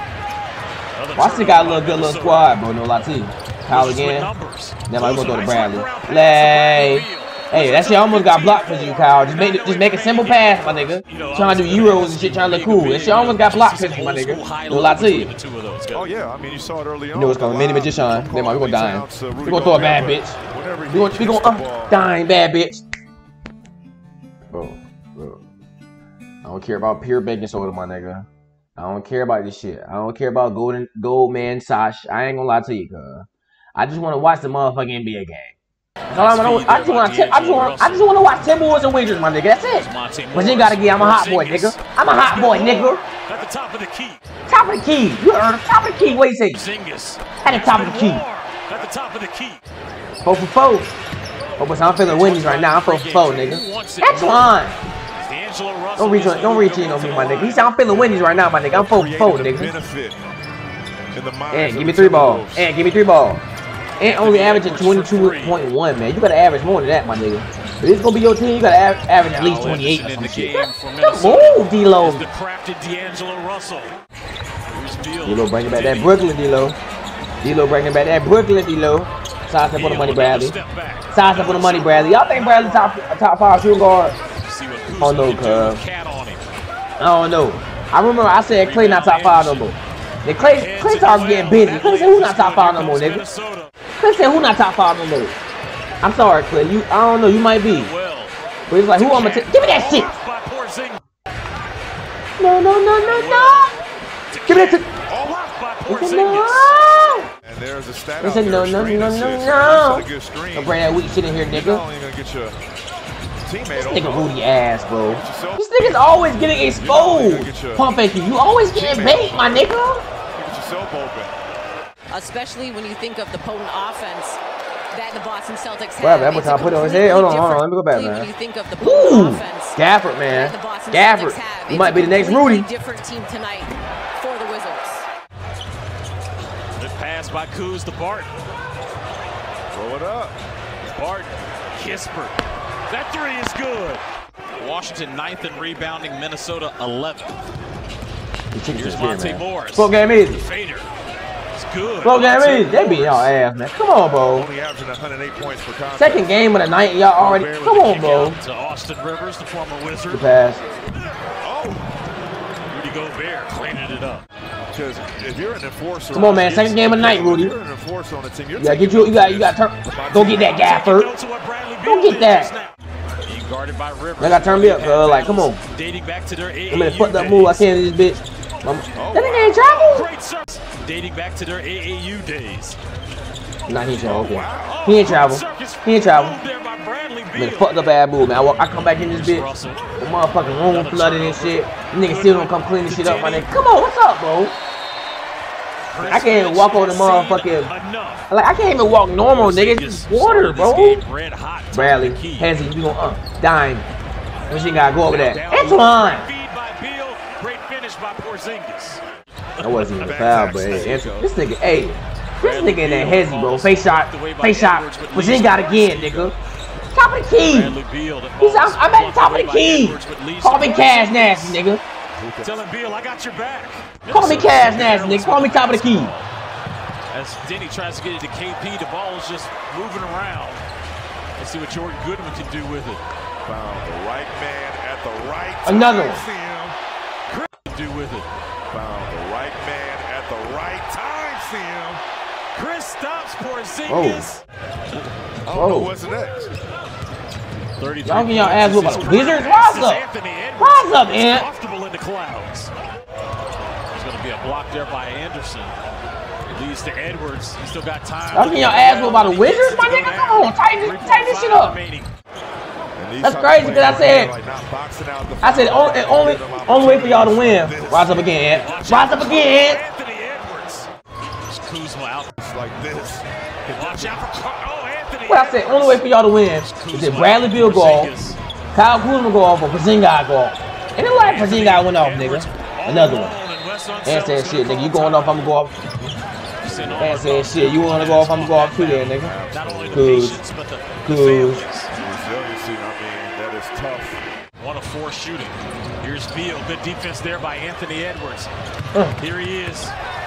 Well, I still got a little good little squad, bro. No lie to you. Kyle again. Now I'm gonna go to Bradley. Lay. Hey, that shit almost got blocked for you, Kyle. Just make just make a simple pass, my nigga. Trying to do euros and shit, trying to look cool. That shit almost got blocked for you, my nigga. No lie to you. Oh yeah, I mean you saw it early on. You know what's coming. Mini magician. from Then we gonna die. Towns We Rudy gonna throw a bad bitch. We he gonna, we gets gonna, the uh, dying bad bitch. Bro, bro. I don't care about pure baking soda, my nigga. I don't care about this shit. I don't care about golden gold man Sash. I ain't gonna lie to you, cuz. I just wanna watch the motherfucking NBA game. That's all I, wanna, I just wanna, I just wanna, I just wanna watch Timberwolves and Wizards, my nigga. That's it. But you gotta get, I'm a hot boy, nigga. I'm a hot boy, nigga. At the top of the key. Top of the key. You heard the top of the key. What you say? Porzingis. At the top of the key. At the top of the key. Four for four. Oh, but I'm feeling Wendy's right now. I'm four for four, nigga. That's fine. D'Angelo Russell Don't reach on, don't reach in on me, my nigga. He said I'm feeling Wendy's right now, my nigga. I'm four for four, nigga. benefit in the minds And give me three ball. Timberwolves. And give me three ball. And only averaging 22.1, man. You gotta average more than that, my nigga. If this gonna be your team, you gotta av- average at least 28 or some shit. Move, D-Lo. The crafted D'Angelo Russell. Here's Beal. D-Lo bringing back that Brooklyn, D-Lo. D-Lo bringing back that Brooklyn, D-Lo. Size up on the money, Bradley. Size up on the money, Bradley. Y'all think Bradley top top five shooting guard? Oh, no, cuz. Cat on him. I don't know. I remember I said Clay not top five no more. Then Clay, Clay started getting busy. Clay said who not top five no more, nigga. Minnesota. Said who not top five no more. I'm sorry, Clay. You, I don't know. You might be. But he's like, who I'm gonna take? Give me that shit. No, no, no, no, no. Give me that shit. All blocked by He said, Porzingis. no. And there's a stat He said, no, no, no, no, no. set a good screen, Don't bring that weak shit in here, nigga. only gonna get your teammate This nigga Rudy ass, bro. This nigga's always getting exposed. Pump faking. You always getting bait, my nigga. get yourself open. Especially when you think of the potent offense that the Boston Celtics What happened? have. That It's boy a put it on his head? Hold on, hold on. Let me go back, completely man. When you think of the Ooh, offense Gafford, man. that Gafford. He might be the next Rudy. different team tonight for the Wizards. Good pass by Kuz to Barton. Throw it up. Barton, Kispert. That three is good. Washington ninth in rebounding, Minnesota 11th. He took it to Here's the spear, Monte man. Morris. Full game easy. Fader. Good. Game Monte. They beat y'all ass, man. Come on, bro. Only averaging 108 points per contest. Second game of the night, y'all already. Come on, bro. To Austin Rivers, the former Wizard. The pass. Oh, Rudy Gobert cleaning it up. Because if you're an enforcer, Come on, man. Second game of the night, Rudy. You're an enforcer on the team, you're You gotta get you. You got. You got turn. Go get that Gafford. Notes of what Bradley Go get that. just now. Being guarded by Rivers. They gotta turn me up, uh, like, come on. Dating back to their I'm gonna fuck that move. I can't this bitch. Mama. That nigga ain't travel. Great service. Dating back to their AAU days. Nah, he ain't travel. Okay. He ain't travel. He ain't travel. Move there by Bradley Man, fucked up ass move, man. I, walk, I come back in this bitch. The motherfucking room flooded and shit. Nigga still don't come clean this shit up, my nigga. Come on, what's up, bro? I can't even walk over the motherfucking. Like I can't even walk normal, nigga. It's just water, bro. Bradley, Key. You gonna uh, dime. What you gotta go over that? Down Antoine. low. Feed by Beal. Great finish by Porzingis. That wasn't even a foul, but hey, Antoine- this nigga, hey, this nigga in that Hezzy, bro. Face shot, face shot. But you got again, nigga. Top of the key. Bradley Beal. that He's, I'm, I'm at the top of the key. Edwards with Lee Call me Smith. Cash Nasty, nigga. Telling Beal, I got your back. Call me Cash Nasty, nigga. Call me top of the key. As Deni tries to get it to KP, the ball is just moving around. Let's see what Jordan Goodwin can do with it. Found the right man at the right time. Another one. Do with it. Found the right man at the right time, Sim. Chris stops Porzingis. I don't Whoa. what's next. 33 Y'all getting y'all ass points. whooped by the Wizards? Rise up. Anthony Edwards Rise up, is Ant. Comfortable in the clouds. There's going to be a block there by Anderson. It leads to Edwards. He's still got time. Y'all getting your ass whooped by the Wizards, my nigga? Come on, tighten this- tighten this shit up. Remaining. And these That's type of crazy, 'cause I said- like, not boxing out the I said oh, only, only, only way for y'all to win. Rise up again, Ant. Rise up again. Anthony Edwards. There's Kuzma out. Like this. Watch out for Car- Oh, Anthony What I said, only way for y'all to win is if Bradley Beal go off, Kyle Kuzma go off, or Porzingis go off. And it like Porzingis went off, nigga. Another one. Ant said shit, nigga. You going off, I'ma go off. Ant said shit. You wanna go off, I'ma go off too, there, nigga. Not only the Kuz. patience, but the, the Kuz. families. Resiliency, I mean, that is tough. One of four shooting. Here's Beal. Good defense there by Anthony Edwards. Uh. Here he is.